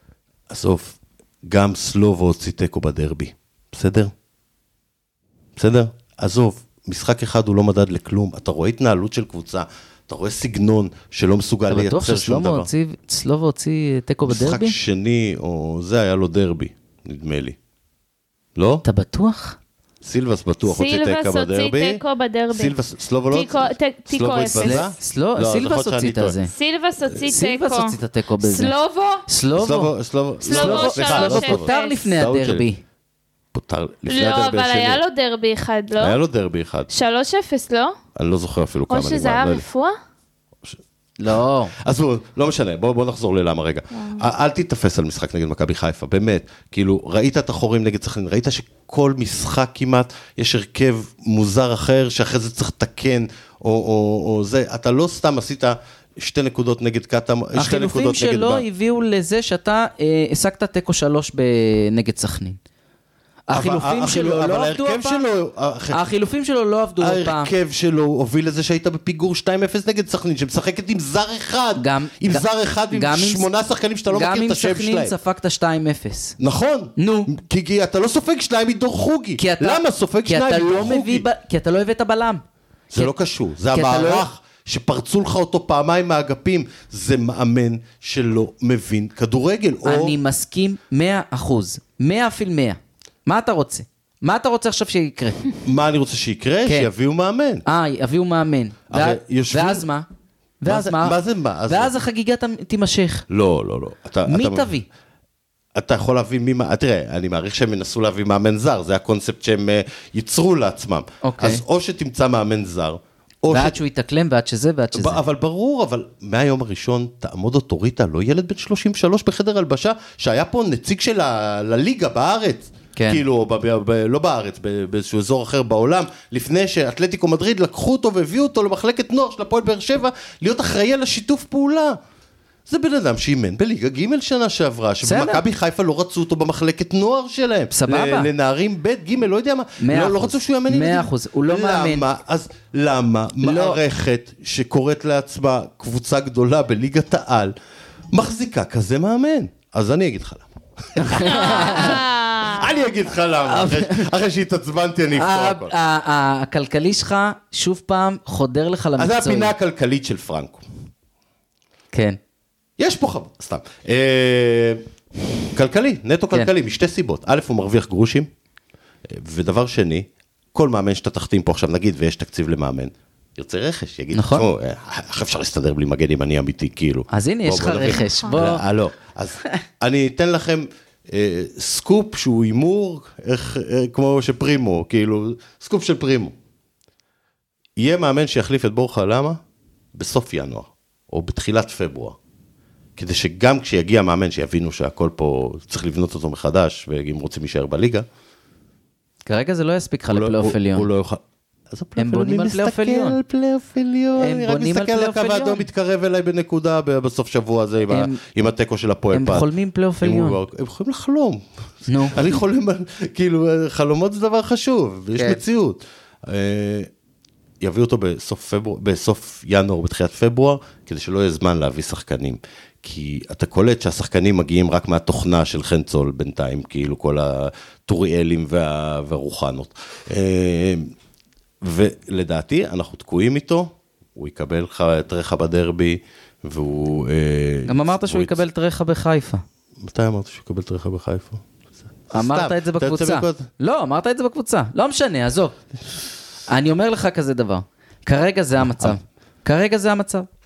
עזוב, גם סלובו הוציא תיקו בדרבי, בסדר? בסדר? עזוב, משחק אחד הוא לא מדד לכלום. אתה רואה התנהלות של קבוצה, אתה רואה סגנון שלא מסוגל אתה בטוח לייצר שום שסלובו דבר. הוציא סלובו הוציא תיקו משחק בדרבי? שני, או זה, היה לו דרבי, נדמה לי. לא? אתה בטוח? סילבס בטוח הוציא תיקו בדרבי. סילבס הוציא תיקו בדרבי. סילבס, סלובו לא... תיקו- ת- תיקו סלובו אפס. התבזה? סלו- לא, אז סילבס יכול להיות הוציא שאני את טועה. הזה. סילבס הוציא סילבס תיקו. הוציא את התיקו בזה. סלובו? סלובו. סלובו, סלובו, סלובו סליחה, לא שלוש סלובו. אפס. פוטר לפני טעות הדרבי. שלי. פוטר לפני לא, הדרבי אבל השני. היה לו דרבי אחד, לא? היה לו דרבי אחד. 3-0, לא? אני לא זוכר אפילו כמה או נגמר. שזה היה לא יודע. רפואה? לא. אז בואו, לא משנה, בואו בוא נחזור ללמה רגע. כן. אל תיתפס על משחק נגד מכבי חיפה, באמת. כאילו, ראית את החורים נגד סכנין, ראית שכל משחק כמעט, יש הרכב מוזר אחר, שאחרי זה צריך לתקן, או, או, או זה. אתה לא סתם עשית שתי נקודות נגד קטמון, שתי החילופים נקודות נגד... שלו בר- הביאו לזה שאתה אה, השגת תיקו שלוש ב- נגד סכנין. החילופים אבל- שלו אבל לא עבדו ההרכב הפעם. שלו- הח- החילופים שלו לא עבדו הפעם. ההרכב שלו הוביל לזה שהיית בפיגור 2-0 נגד סכנין, שמשחקת עם זר אחד. גם- עם גם- זר אחד, גם עם עם- שמונה שחקנים שאתה לא מכיר את השם גם אם סכנין שלהם. ספגת 2-0. נכון. נו. כי, כי אתה לא סופג שניים מדור חוגי. כי אתה- למה סופג כי שניים אתה מדור לא חוגי? מביא ב- כי אתה לא הבאת בלם. זה כי- לא קשור, זה כי אתה לא- המערך שפרצו לך אותו פעמיים מהאגפים. זה מאמן שלא מבין כדורגל. או... אני מסכים 100 אחוז. 100 אפילו 100. מה אתה רוצה? מה אתה רוצה עכשיו שיקרה? מה אני רוצה שיקרה? כן. שיביאו מאמן. אה, יביאו מאמן. הרי ואז- יושבים- ואז מה? ואז זה- מה? מה זה מה? אז- ואז החגיגה ת- תימשך. לא, לא, לא. אתה, מי אתה... תביא? אתה יכול להביא מי, מה- תראה, אני מעריך שהם ינסו להביא מאמן זר, זה הקונספט שהם אה, ייצרו לעצמם. אוקיי. אז או שתמצא מאמן זר, או ועד שהוא יתאקלם, ועד שזה, ועד שזה. ב- אבל ברור, אבל מהיום הראשון תעמוד אוטוריטה, לא ילד בן 33 בחדר הלבשה, שהיה פה נציג של ה- לליגה בארץ. כן. כאילו, ב- ב- ב- לא בארץ, ב- באיזשהו אזור אחר בעולם, לפני שאתלטיקו מדריד לקחו אותו והביאו אותו למחלקת נוער של הפועל באר שבע, להיות אחראי על השיתוף פעולה. זה בן אדם שאימן בליגה ג' שנה שעברה, שבמכבי חיפה לא רצו אותו במחלקת נוער שלהם. סבבה. ל- לנערים ב', ג', לא יודע מה. מאה לא, לא אחוז. רצו שהוא יאמן מאה ילדים. אחוז, הוא לא מאמן. למה? אז למה לא. מערכת שקוראת לעצמה קבוצה גדולה בליגת העל, מחזיקה כזה מאמן? אז אני אגיד לך למה. אה. אני אגיד לך למה, אחרי- אחרי שהתעצבנתי אני אפתור הכל. ה- ה- ה- אה, הכלכלי שלך, שוב פעם, חודר לך אז זה למקצועי. הפינה הכלכלית של פרנקו. כן. יש פה חבר, סתם. אה, כלכלי, נטו כן. כלכלי, משתי סיבות. א', הוא מרוויח גרושים, אה, ודבר שני, כל מאמן שאתה תחתים פה עכשיו, נגיד ויש תקציב למאמן, ירצה רכש, יגיד, נכון. "תשמעו, אה, איך אפשר להסתדר בלי מגן ימני אמיתי, כאילו. אז הנה, בוא, יש לך בוא נבין." רכש, בוא. אה, לא, אז אני אתן לכם אה, סקופ שהוא הימור, איך, אה, כמו שפרימו, כאילו, סקופ של פרימו. יהיה מאמן שיחליף את בורחה למה? בסוף ינואר, או בתחילת פברואר. כדי שגם כשיגיע מאמן שיבינו שהכל פה, צריך לבנות אותו מחדש, ואם רוצים להישאר בליגה, כרגע זה לא יספיק לך הוא לא- לפלייאוף הוא- הוא עליון. לא יוכל... אז הם בונים על פלייאוף עליון. מסתכל על פלייאוף עליון, הם אני רק בונים על מסתכל על פלייאוף הקו האדום עליון. מתקרב אליי בנקודה ב- בסוף שבוע הזה עם ה- הם- עם התיקו של הפועל הם פת. חולמים פלייאוף אם הוא- לא- עליון. הם יכולים לחלום. נו. אני חולם, על- כאילו, חלומות זה דבר חשוב, יש כן. מציאות. אה, יביאו אותו בסוף, פברואר, בסוף ינואר, בתחילת פברואר, כדי שלא יהיה זמן להביא שחקנים. כי אתה קולט שהשחקנים מגיעים רק מהתוכנה של חן צול בינתיים, כאילו כל הטוריאלים וה... והרוחנות. אה, ולדעתי, אנחנו תקועים איתו, הוא יקבל ח- טרחה בדרבי, והוא... אה, גם אמרת שהוא הוא יקבל טרחה בחיפה. מתי אמרת שהוא יקבל טרחה בחיפה? אמרת סתם, את זה אתה יוצא בקבוצה. מנקודת- לא, אמרת את זה בקבוצה. לא משנה, עזוב. אני אומר לך כזה דבר. כרגע זה המצב. כרגע זה המצב.